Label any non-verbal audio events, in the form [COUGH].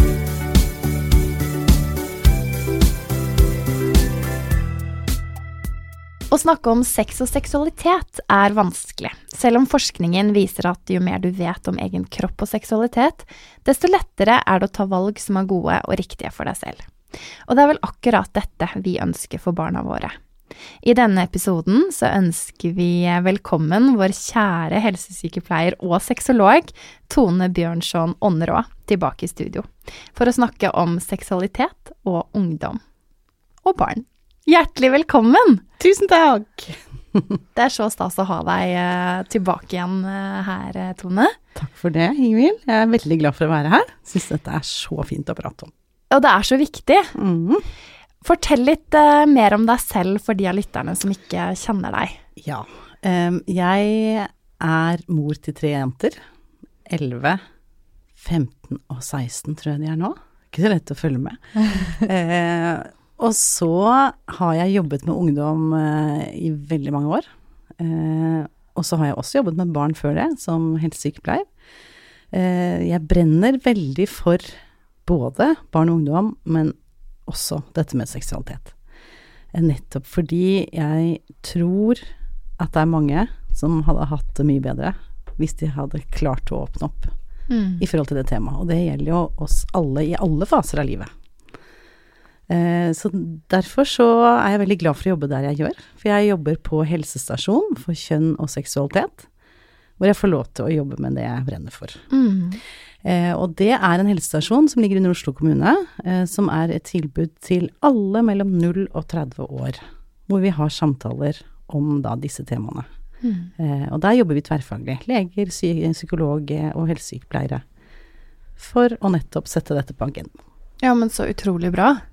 Å snakke om sex og seksualitet er vanskelig, selv om forskningen viser at jo mer du vet om egen kropp og seksualitet, desto lettere er det å ta valg som er gode og riktige for deg selv. Og det er vel akkurat dette vi ønsker for barna våre. I denne episoden så ønsker vi velkommen vår kjære helsesykepleier og sexolog Tone Bjørnson Ånnerå tilbake i studio, for å snakke om seksualitet og ungdom. Og barn. Hjertelig velkommen! Tusen takk! [LAUGHS] Det er så stas å ha deg eh, tilbake igjen eh, her, eh, Tone. Takk for det, Ingvild. Jeg er veldig glad for å være her. Syns dette er så fint å prate om. Og det er så viktig. Mm. Fortell litt mer om deg selv for de av lytterne som ikke kjenner deg. Ja. em, jeg er mor til tre jenter. 11, 15 og 16 tror jeg de er nå. Ikke så lett å følge med. [LAUGHS] eh, og så har jeg jobbet med ungdom eh, i veldig mange år. Eh, og så har jeg også jobbet med barn før det, som helsesykepleier. Eh, jeg brenner veldig for både barn og ungdom, men også dette med seksualitet. Nettopp fordi jeg tror at det er mange som hadde hatt det mye bedre hvis de hadde klart å åpne opp i forhold til det temaet. Og det gjelder jo oss alle i alle faser av livet. Eh, Så derfor så er jeg veldig glad for å jobbe der jeg gjør. For jeg jobber på helsestasjon for kjønn og seksualitet, hvor jeg får lov til å jobbe med det jeg brenner for. Mm. Eh, og det er en helsestasjon som ligger under Oslo kommune, eh, som er et tilbud til alle mellom 0 og 30 år, hvor vi har samtaler om da disse temaene. Eh, og der jobber vi tverrfaglig. Leger, psy psykolog og helsesykepleiere. For å nettopp sette dette på agendaen. Ja, men så utrolig bra.